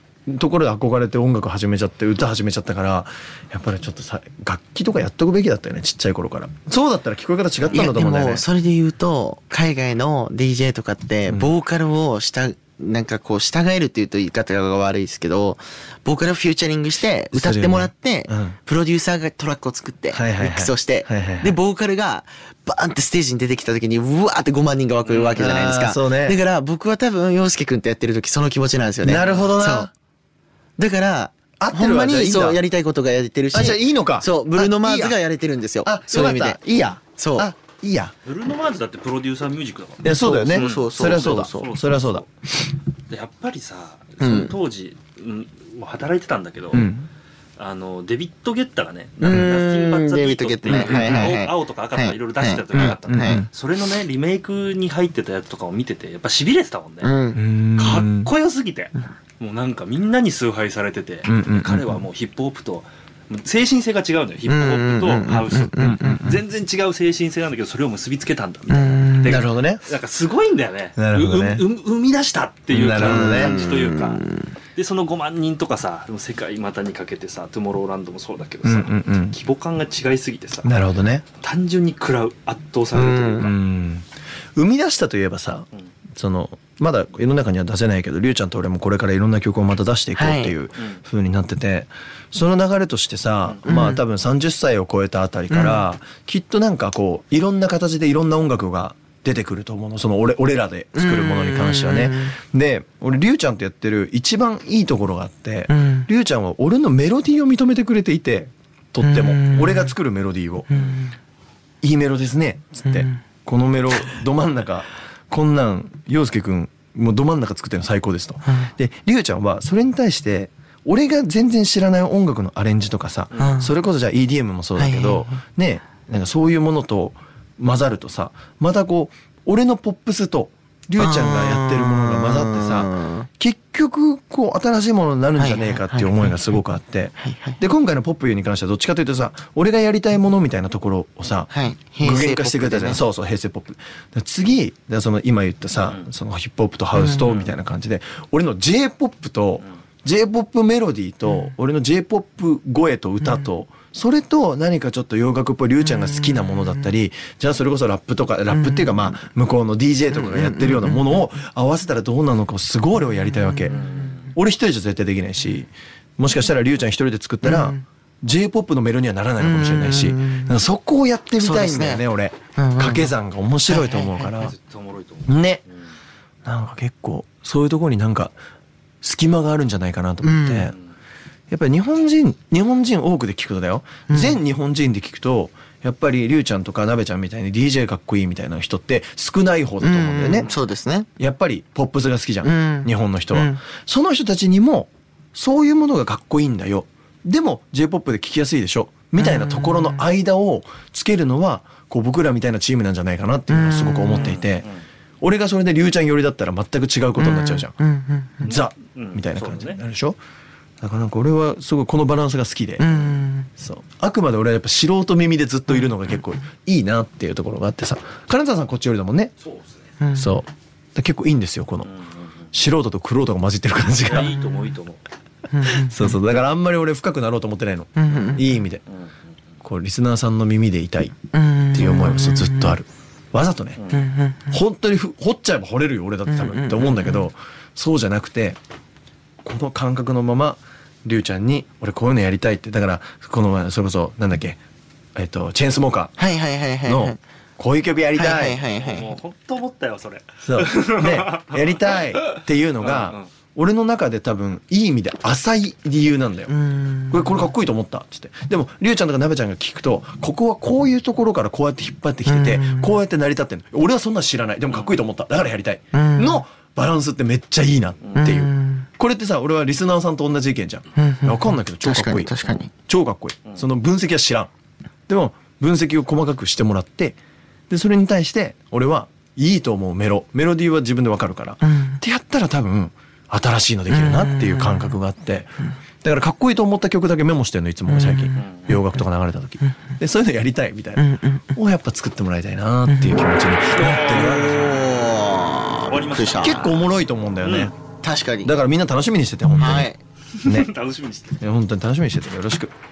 ところで憧れて音楽始めちゃって歌始めちゃったからやっぱりちょっとさ楽器とかやっとくべきだったよねちっちゃい頃からそうだったら聞こえ方違ったんいやだとで思うんだよねもそれで言うと海外の DJ とかってボーカルをしたなんかこう従えるっていうと言い方が悪いですけどボーカルをフューチャリングして歌ってもらって、するよねうんプロデューサーがトラックを作ってミはいはいはいックスをして、はいはいはいでボーカルがバーンってステージに出てきた時にうわーって5万人が湧くわけじゃないですあかーそうねだから僕は多分陽介君とやってる時その気持ちなんですよねなるほどなそうだから合ってほるわんまにじゃあいいんだそうやりたいことがやれてるしあじゃあいいのかそうブルーノ・マあーズいいやがやれてるんですよあそういう意味よかでったいいやそうあいいやブルーノ・マーズだってプロデューサーミュージックだからいやそうだよねそうそうそうれはそうだそうそそうそうれはそうだでやっぱりさ、うんその当時、うん、働いてたんだけど、うんあのデビッド・ゲッタがね、うんダスティン・バッツァ・ビートっていうデビッドゲッタねはいはいはい青青とか赤とかいろいろ出してた時があったんだけどはいはいそれのね、リメイクに入ってたやつとかを見てて、やっぱしびれてたもんね。うかんっこよすぎて。もうなんかみんなに崇拝されててうんうんうん、彼はもうヒップホップと、精神性が違うのよ。ヒップホップとハウスってうんうんうんうん。全然違う精神性なんだけど、それを結びつけたんだみたいな。うんでなるほどねなんかすごいんだよね。なるほどねううう生み出したっていうなるほど感ね感じというか。で、その5万人とかさ、でも世界股にかけてさ、トゥモローランドもそうだけどうんうさ、んうん規模感が違いすぎてさ、なるほどね単純に食らう、圧倒されるといううか。ん生み出したといえばさうんそのまだ世の中には出せないけどりゅうちゃんと俺もこれからいろんな曲をまた出していこうっていう風になってて、その流れとしてさ、うんまあ多分30歳を超えたあたりから、きっとなんかこういろんな形でいろんな音楽が出てくると思うのその俺俺らで作るものに関してはね。で俺りゅうちゃんとやってる一番いいところがあって、うんりゅうちゃんは俺のメロディーを認めてくれていてとっても、うん俺が作るメロディーを。うんいいメロですね」つって、うんこのメロど真ん中こんなん陽介くんもうど真ん中作ってるの最高です」と。でりゅうちゃんはそれに対して俺が全然知らない音楽のアレンジとかさ、うんそれこそじゃあ EDM もそうだけど、はいはいはねなんかそういうものと混ざるとさまたこう俺のポップスとりゅうちゃんがやってるものが混ざってささ結局こう新しいものになるんじゃねえかっていう思いがすごくあってはいはいはいで今回の「ポップユーに関してはどっちかというとさ俺がやりたいものみたいなところをさはい具現化してくれたじゃん、そ平成ポップでねうそう平成ポップだから次だからその今言ったさ、うんそのヒップホップとハウスとみたいな感じで、俺の j p o p と、j p o p メロディーと、俺の j p o p 声と歌と、それと何かちょっと洋楽っぽいりゅうちゃんが好きなものだったり、じゃあそれこそラップとかラップっていうかまあ向こうの DJ とかがやってるようなものを合わせたらどうなのかをすごい俺はやりたいわけ、俺一人じゃ絶対できないしもしかしたらりゅうちゃん一人で作ったら、j p o p のメロにはならないのかもしれないし、なんかそこをやってみたいんだよねそ俺、うんうんうん掛け算が面白いと思うから、絶対おもろいと思う。ねなんか結構そういうところになんか隙間があるんじゃないかなと思って、うんやっぱり日本人日本人多くで聞くとだよ、全日本人で聞くとやっぱりりゅうちゃんとかなべちゃんみたいに DJ かっこいいみたいな人って少ない方だと思うんだよね、うんそうですねやっぱりポップスが好きじゃん、うん日本の人は、うんその人たちにもそういうものがかっこいいんだよでも j p o p で聴きやすいでしょみたいなところの間をつけるのはこう僕らみたいなチームなんじゃないかなっていうのをすごく思っていて、俺がそれでりゅうちゃん寄りだったら全く違うことになっちゃうじゃん、うんうんザ、うんみたいな感じにそうだねなるでしょだからなんか俺はすごいこのバランスが好きで、うんそうあくまで俺はやっぱ素人耳でずっといるのが結構いいなっていうところがあってさ金沢さんこっち寄りだもんね、そうですね。うんそうだから結構いいんですよこの。うんうんうん素人とクロートが混じってる感じいやがいいと思う、いいと思う。うんそうそうだからあんまり俺深くなろうと思ってないの、うんうんうんいい意味でうんうんこうリスナーさんの耳でいたいっうんていう思いもそうずっとあるわざとね、うんうん本当にふ掘っちゃえば掘れるよ俺だって多うんうんう分んうんって思うんだけどそうじゃなくてこの感覚のままりゅうちゃんに俺こういうのやりたいってだからこの前それこそなんだっけえっとチェーンスモーカはいはいはいはーいはいのこういう曲やりはたいいはいはいもはう本当思ったよ、それ。そう。ね、やりたいっていうのうんうがん、俺の中で多分、いい意味で浅い理由なんだよい。んこれ、これかっこいいと思ったっつって。でも、りゅうちゃんとかなべちゃんが聞くと、ここはこういうところからこうやって引っ張ってきてて、こうやって成り立ってんの。俺はそんなの知らない。でもかっこいいと思った。だからやりたい。ん。の、バランスってめっちゃいいなっていううんこれってさ、俺はリスナーさんと同じ意見じゃうんうんん。わかんないけど、超かっこいい。確かに確かに超かっこいい。その分析は知らん。でも、分析を細かくしてもらって、でそれに対して俺はいいと思うメロメロディーは自分でわかるから、んってやったら多分新しいのできるなっていう感覚があって、だからかっこいいと思った曲だけメモしてんのいつも最近、洋楽とか流れた時、でそういうのやりたいみたいな、をやっぱ作ってもらいたいなっていう気持ちになってるわけですよおわーりびっましたくりした結構おもろいと思うんだよね、確かにだからみんな楽しみにしてて本当に、はいね楽しみにしていや本当に楽しみにしててよろしく